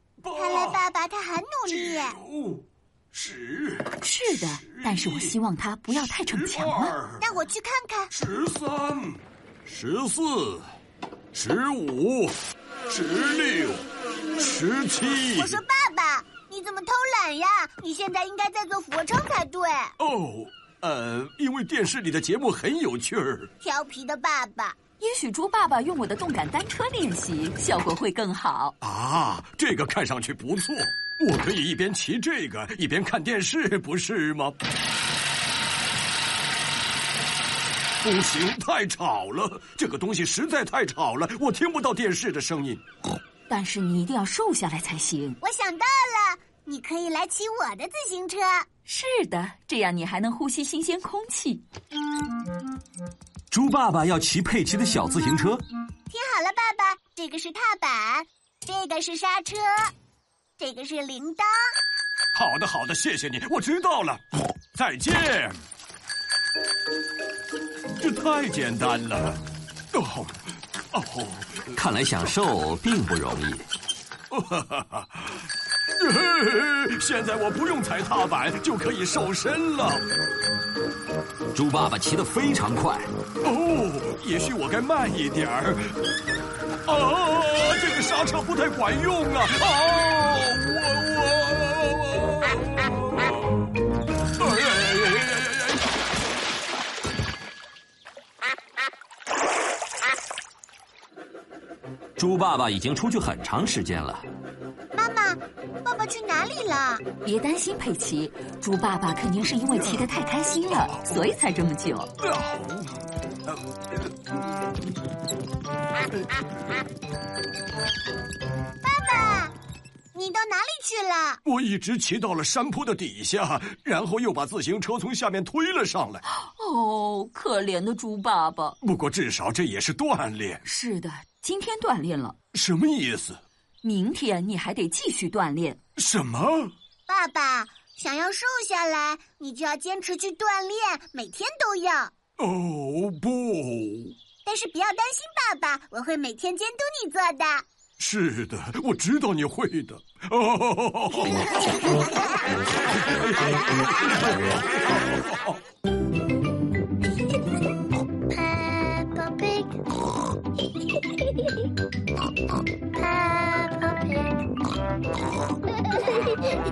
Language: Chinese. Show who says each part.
Speaker 1: 看来
Speaker 2: 八，
Speaker 1: 爸爸他很努力。
Speaker 2: 九，十，
Speaker 3: 是的，但是我希望他不要太逞
Speaker 2: 十
Speaker 3: 强啊了。
Speaker 2: 二，
Speaker 1: 让我去看看。
Speaker 2: 十三，十四，十五，十六，十七。
Speaker 1: 我说爸爸，你怎么偷懒呀？你现在应该在做俯卧撑才对。
Speaker 2: 哦，呃，因为电视里的节目很有趣儿。
Speaker 1: 调皮的爸爸，
Speaker 3: 也许猪爸爸用我的动感单车练习，效果会更好。
Speaker 2: 啊，这个看上去不错，我可以一边骑这个一边看电视，不是吗？不行，太吵了，这个东西实在太吵了，我听不到电视的声音。
Speaker 3: 但是你一定要瘦下来才行。
Speaker 1: 我想到了，你可以来骑我的自行车。
Speaker 3: 是的，这样你还能呼吸新鲜空气。
Speaker 4: 猪爸爸要骑佩奇的小自行车，
Speaker 1: 听好了，爸爸，这个是踏板，这个是刹车，这个是铃铛。
Speaker 2: 好的，好的，谢谢你，我知道了，再见。这太简单了，哦，哦，
Speaker 4: 看来想瘦并不容易。
Speaker 2: 现在我不用踩踏板就可以瘦身了。
Speaker 4: 猪爸爸骑得非常快，
Speaker 2: 哦，也许我该慢一点儿。啊，这个刹车不太管用啊！啊，我我我我我！哎呀呀呀呀呀！
Speaker 4: 猪爸爸已经出去很长时间了。
Speaker 1: 妈妈，爸爸去哪里了？
Speaker 3: 别担心，佩奇，猪爸爸肯定是因为骑得太开心了，所以才这么久。
Speaker 1: 爸爸，你到哪里去了？
Speaker 2: 我一直骑到了山坡的底下，然后又把自行车从下面推了上来。
Speaker 3: 哦，可怜的猪爸爸。
Speaker 2: 不过至少这也是锻炼，
Speaker 3: 是的，今天锻炼了，
Speaker 2: 什么意思？
Speaker 3: 明天你还得继续锻炼。
Speaker 2: 什么？
Speaker 1: 爸爸，想要瘦下来，你就要坚持去锻炼，每天都要。
Speaker 2: 哦不！
Speaker 1: 但是不要担心，爸爸，我会每天监督你做的。
Speaker 2: 是的，我知道你会的。哦。
Speaker 1: Peppa Pig.